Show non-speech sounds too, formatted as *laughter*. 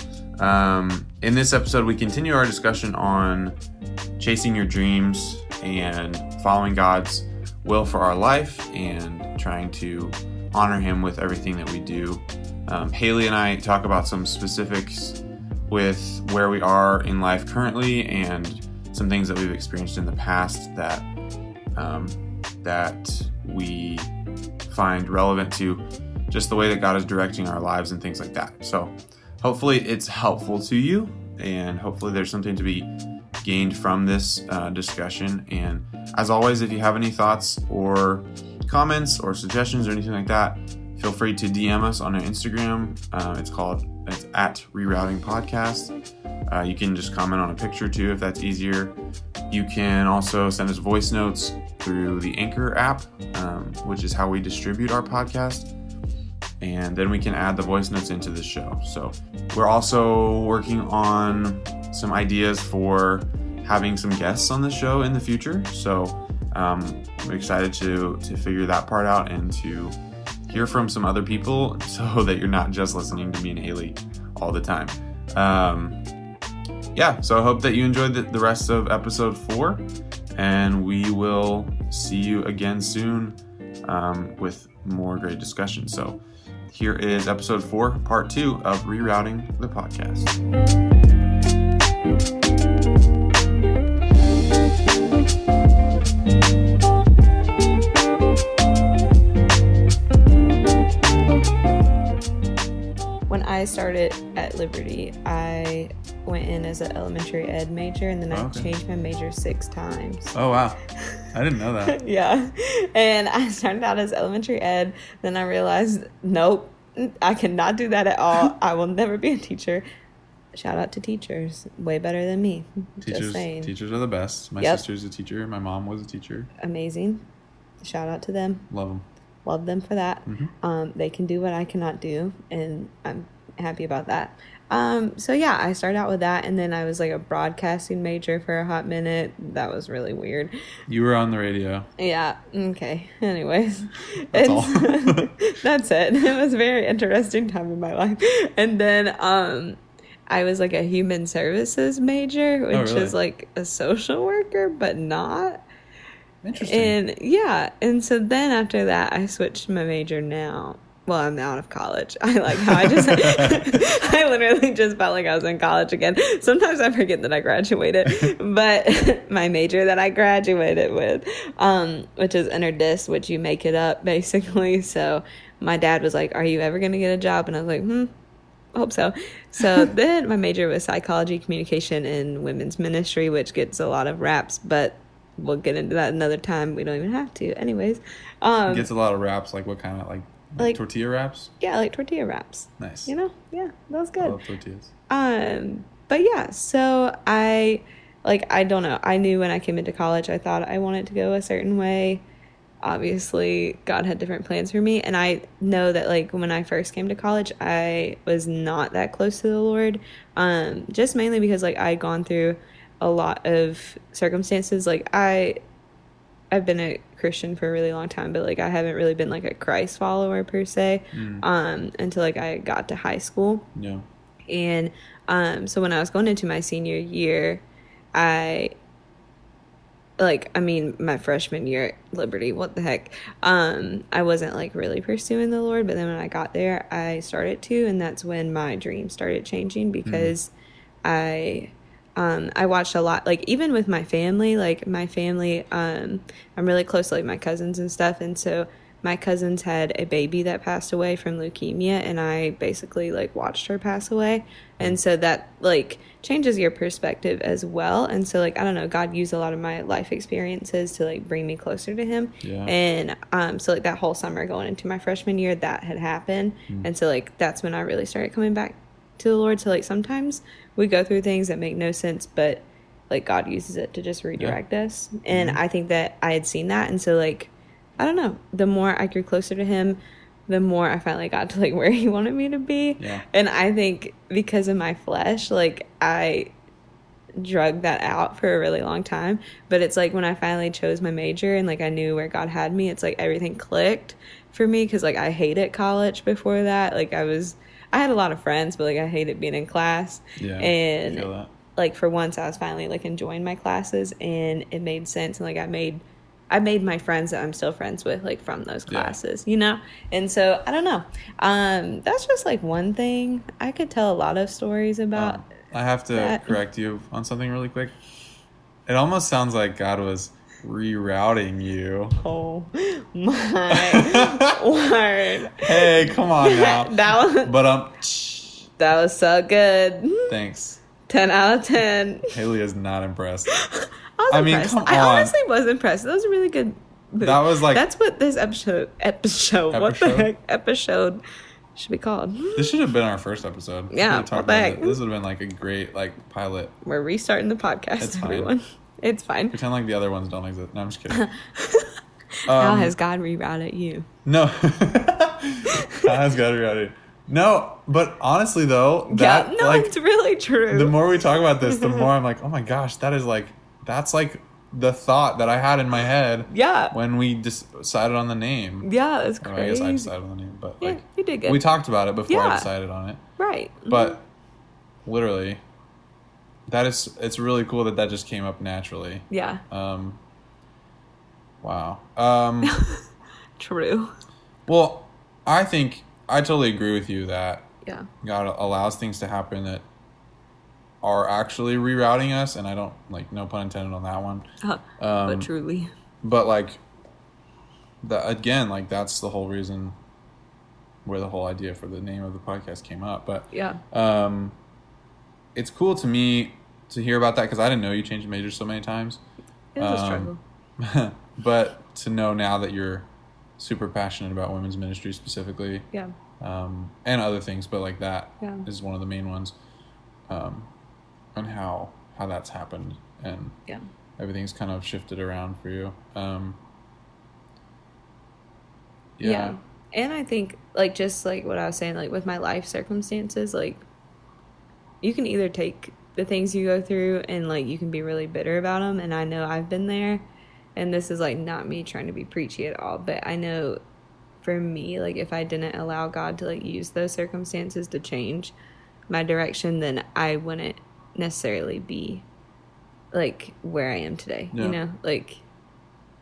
Um, in this episode, we continue our discussion on chasing your dreams and following God's will for our life and trying to honor Him with everything that we do. Um, Haley and I talk about some specifics with where we are in life currently and some things that we've experienced in the past that um, that we find relevant to just the way that God is directing our lives and things like that. So hopefully it's helpful to you, and hopefully there's something to be gained from this uh, discussion. And as always, if you have any thoughts or comments or suggestions or anything like that, feel free to DM us on our Instagram. Uh, it's called it's at Rerouting Podcast. Uh, you can just comment on a picture too if that's easier. You can also send us voice notes through the Anchor app, um, which is how we distribute our podcast. And then we can add the voice notes into the show. So we're also working on some ideas for having some guests on the show in the future. So um, I'm excited to to figure that part out and to hear from some other people *laughs* so that you're not just listening to me and Haley all the time. Um, yeah, so I hope that you enjoyed the, the rest of episode four, and we will see you again soon um, with more great discussion. So here is episode four, part two of Rerouting the Podcast. I started at Liberty, I went in as an elementary ed major and then I Okay. changed my major six times. Oh wow, *laughs* I didn't know that. *laughs* yeah. And I started out as elementary ed, then I realized, nope, I cannot do that at all. *laughs* I will never be a teacher. Shout out to teachers, way better than me. Just Teachers, saying. teachers are the best. My Yep. sister's a teacher. My mom was a teacher. Amazing. Shout out to them. Love them. love them for that. Mhm. Um, they can do what I cannot do, and I'm happy about that. Um, so yeah, I started out with that, and then I was like a broadcasting major for a hot minute. That was really weird. You were on the radio. Yeah. Okay. *laughs* Anyways, That's all. *laughs* that's it. *laughs* It was a very interesting time in my life, and then um. I was like a human services major, which Oh, really? is like a social worker, but not. Interesting. And yeah, and so then after that, I switched my major now. Well, I'm out of college. *laughs* I like how I just, *laughs* I literally just felt like I was in college again. Sometimes I forget that I graduated, *laughs* but my major that I graduated with, um, which is interdis, which you make it up basically. So my dad was like, "Are you ever gonna get a job?" And I was like, "Hmm." hope so. So then my major was psychology, communication, and women's ministry, which gets a lot of raps, but we'll get into that another time. We don't even have to. Anyways, um, Gets a lot of raps. Like what kind of like, like, tortilla wraps? yeah, like tortilla wraps. Nice. You know, yeah, that was I good. love tortillas. Um, but yeah, so I like I don't know. I knew when I came into college, I thought I wanted to go a certain way. Obviously, God had different plans for me, and I know that like when I first came to college, I was not that close to the Lord. Um, just mainly because like I'd gone through a lot of circumstances. Like I, I've been a Christian for a really long time, but like I haven't really been like a Christ follower per se. Mm. Um, until like I got to high school. Yeah. And um, so when I was going into my senior year, I like I mean my freshman year at Liberty, what the heck? Um, I wasn't like really pursuing the Lord, but then when I got there, I started to, and that's when my dream started changing because I um I watched a lot like even with my family, like my family um I'm really close to like my cousins and stuff and so my cousins had a baby that passed away from leukemia and I basically like watched her pass away. And so that like changes your perspective as well. And so like I don't know, God used a lot of my life experiences to like bring me closer to him. Yeah. And um so like that whole summer going into my freshman year that had happened. And so like that's when I really started coming back to the Lord. So like sometimes we go through things that make no sense, but like God uses it to just redirect us. And mm-hmm. I think that I had seen that, and so like I don't know. The more I grew closer to him, the more I finally got to like *laughs* where he wanted me to be. Yeah. And I think because of my flesh, like I drug that out for a really long time. But it's like when I finally chose my major and like I knew where God had me, it's like everything clicked for me because like I hated college before that. Like I was, I had a lot of friends, but like I hated being in class. Yeah. And I feel that. like for once I was finally like enjoying my classes and it made sense and like I made I made my friends that I'm still friends with like from those Yeah. classes, you know? And so I don't know. Um that's just like one thing. I could tell a lot of stories about Um, I have to that. correct you on something really quick. It almost sounds like God was rerouting you. oh my *laughs* word. Hey, come on now. *laughs* that was But um, that was so good. thanks. 10 out of 10. Haley is not impressed. *laughs* I was I mean, impressed. come I on. honestly was impressed. That was a really good. movie. That was like- That's what this episode episode. What the heck episode should be called? This should have been our first episode. Yeah, what the heck? it. This would have been like a great like pilot. We're restarting the podcast, everyone. It's fine. Pretend like the other ones don't exist. No, I'm just kidding. *laughs* How Um, has God rerouted you? No. Got to be right. No, but honestly though, that yeah, no, like it's really true. the more we talk about this, the *laughs* more I'm like, oh my gosh, that is like that's like the thought that I had in my head yeah, when we decided on the name. yeah, it's Well, I guess I decided on the name, but yeah, like you did good. we talked about it before I decided on it. right, But literally, that is it's really cool that that just came up naturally. yeah, Um, wow. Um, *laughs* true. well, I think I totally agree with you that Yeah, God allows things to happen that are actually rerouting us, and I don't like no pun intended on that one. uh, Um, but truly, But like, that again, like that's the whole reason where the whole idea for the name of the podcast came up. But yeah, um, it's cool to me to hear about that because I didn't know you changed majors so many times. it was a Um, struggle. *laughs* but to know now that you're super passionate about women's ministry specifically, Yeah, um, and other things, but like that is Yeah. one of the main ones, um, and how how that's happened and yeah, everything's kind of shifted around for you. Um, yeah. yeah, And I think like just like what I was saying, like with my life circumstances, like you can either take the things you go through and like you can be really bitter about them and I know I've been there and this is like not me trying to be preachy at all, but I know for me like if I didn't allow God to like use those circumstances to change my direction then I wouldn't necessarily be like where I am today, Yeah. you know? Like